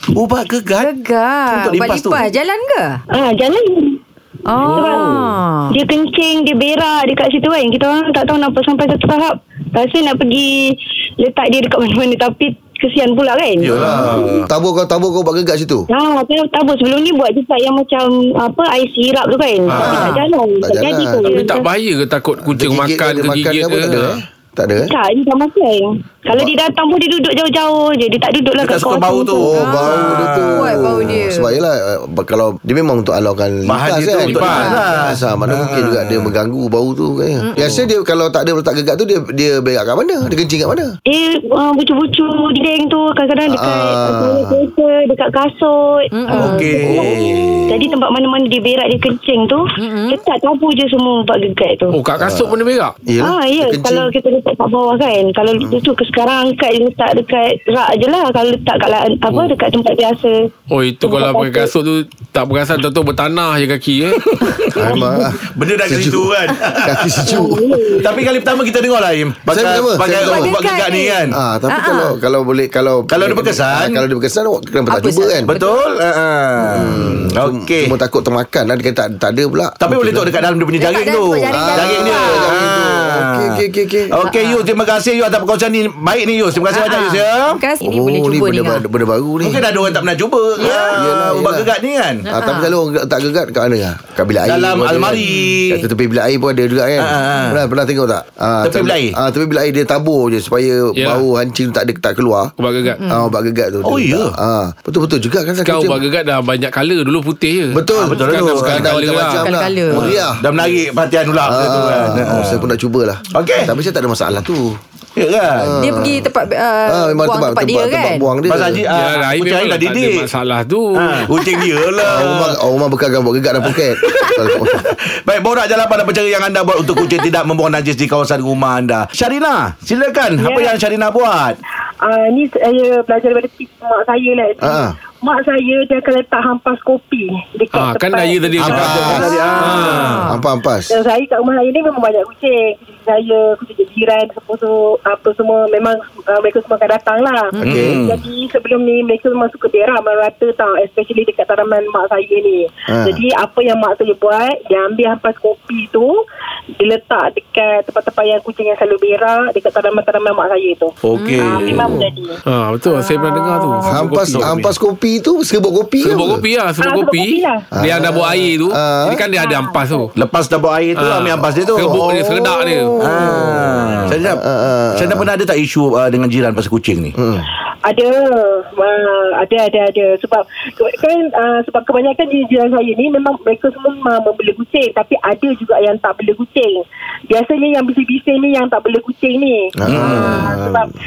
Ubat gegar. Gegar. Untuk Ubat lipas tu. lipas jalan ke? Ah, jalan Ah. Oh. Dia kencing, dia berak dekat situ kan. Kita orang tak tahu nak sampai satu tahap. Rasa nak pergi letak dia dekat mana-mana tapi kesian pula kan. Ah, Tabur kau tabur kau buat gegar situ. Ha, saya tak tahu sebelum ni buat cepat yang macam apa air sirap tu kan. Ha. Tapi tak jalan. Ah, Tak Tak, jalan. jadi pun. Tapi tak bahaya ke takut kucing Tergigit makan dia ke makan gigit apa tak ada ke? eh? Tak ada eh? Tak, dia tak makan. Kalau dia datang pun dia duduk jauh-jauh je. Dia tak duduk lah Dia tak suka bau tu. Oh, bau dia tu. Kuat bau dia. Sebab yelah, eh, kalau dia memang untuk alaukan Bahan lintas dia tu lah. kan. Ah. untuk Lipas. Lipas. Ha, mana mungkin juga dia mengganggu bau tu kan. Biasa dia kalau tak ada letak gegak tu, dia dia berak kat mana? Dia kencing kat mana? Ah, Eh, uh, bucu-bucu dinding tu kadang-kadang dekat Ah. uh, kereta, dekat kasut. Ah, Okey. Jadi tempat mana-mana dia berak, dia kencing tu, mm-hmm. letak tabur je semua ubat gegat tu. Oh, kat kasut pun dia berak? ah, Yelah, ya. dia kencing. Kalau kita letak kat bawah kan. Kalau hmm. tu ke sekarang angkat je letak dekat rak je lah. Kalau letak kat la- apa dekat tempat biasa. Oh, itu Tempat kalau pakai kasut tu tak perasan tu bertanah je kaki eh. Alamak. Benda dah ke Sejuk. situ kan. Kaki Ah, sejuk. Ah, ya. Tapi kali pertama kita dengar lah Im. Pasal Saya pertama, pakai saya pertama. ubat gegar ni kan. Ah, tapi kalau kalau boleh kalau Kalau dia berkesan. Ah, kalau dia berkesan awak kenapa tak Apa cuba saja? kan? Betul? Hmm. Okey. Cuma takut termakan lah dia kata tak, tak ada pula. Tapi boleh tuk dekat dalam dia punya Letak jaring dalam tu. tengok jaring-jaring Jaring tu. dia. Ah, jaring tu. Ah. Okey. okey, okey, okey. Okey, you terima kasih you atas perkongsian ni. Baik ni you. Terima kasih banyak you Ah, ya. Terima kasih. Ini boleh cuba Oh, ni ni. ha? benda, ba- benda baru ni. Mungkin ada orang tak pernah cuba. Ya. Yelah, Ubat yelah. gegat ni kan. Ha, Ah, tapi kalau orang tak gegat kat mana? Kat bilik air. Dalam pun ada almari. Kan? Kat tepi bilik air pun ada juga kan. Ah, ah, ah. Pernah pernah tengok tak? Ah, Tepi bilik air? Ya. Ah, tepi bilik air dia tabur je supaya Yelah. bau hancing tak ada tak keluar. Ubat gegat. Hmm. Ah, ubat gegat tu. Oh, Dia ya? letak. Ah, betul-betul juga kan sakit Sekarang macam- ubat gegat dah banyak colour. Dulu putih je. Betul. Ah, betul Sekarang- dulu. Sekarang dah Colour lah. macam-macam lah. Colour. Meriah. Dah menarik perhatian pula ah. tu kan. Ah, Ah. oh, saya pun nak cubalah. Okey. Tapi saya tak ada masalah tu. Ya kan. Dia pergi tempat uh, Ah, memang buang tempat tempat, dia tempat kan. buang dia. Pasal Haji Ya, ah, Rahim Kucing Air memang dah tak ada didik. masalah tu. Ah, Kucing dia lah. Orang rumah, orang rumah bekas kan buat gegat dalam poket. Baik, borak jalan pada pencari yang anda buat untuk kucing tidak membuang najis di kawasan rumah anda. Syarina, silakan. Apa Ya. yang Syarina buat? Uh, ni saya belajar daripada tip mak saya lah. Ah. Mak saya dia akan letak hampas kopi dekat Ah, kan tempat- Naya tadi Hampas. cakap. Ah. Ampas-ampas. Dan saya kat rumah saya ni memang banyak kucing. Kucing saya, kucing jiran, semua tu, apa semua. Memang uh, mereka semua akan datang lah. Okey. Jadi sebelum ni mereka memang suka berak merata tau. Especially dekat tanaman mak saya ni. Ah. Jadi apa yang mak saya buat, dia ambil hampas kopi tu, dia letak dekat tempat-tempat yang kucing yang selalu berak dekat tanaman-tanaman mak saya tu. Okey. Ah, memang jadi. Ah, betul. Saya pernah dengar tu. Ah. Hampas Kopi. hampas kopi tu serbuk kopi ke Sebut apa? kopi lah Sebut Ah, serbuk kopi kopi lah. Dia ada buat air tu Ah. lah Jadi kan dia ada ampas tu Lepas dah buat air tu, Ah. ambil ampas dia tu. Serbuk Oh. dia Seledak dia Ah. Syarina, Syarina pernah ada tak isu uh, dengan jiran pasal kucing ni? Hmm. Ada. Uh, ada, ada, ada. Sebab kan, uh, sebab kebanyakan di jiran saya ni memang mereka semua uh, membela kucing. Tapi ada juga yang tak bela kucing. Biasanya yang bising-bising ni yang tak bela kucing ni. Ha. Ah, Uh, sebab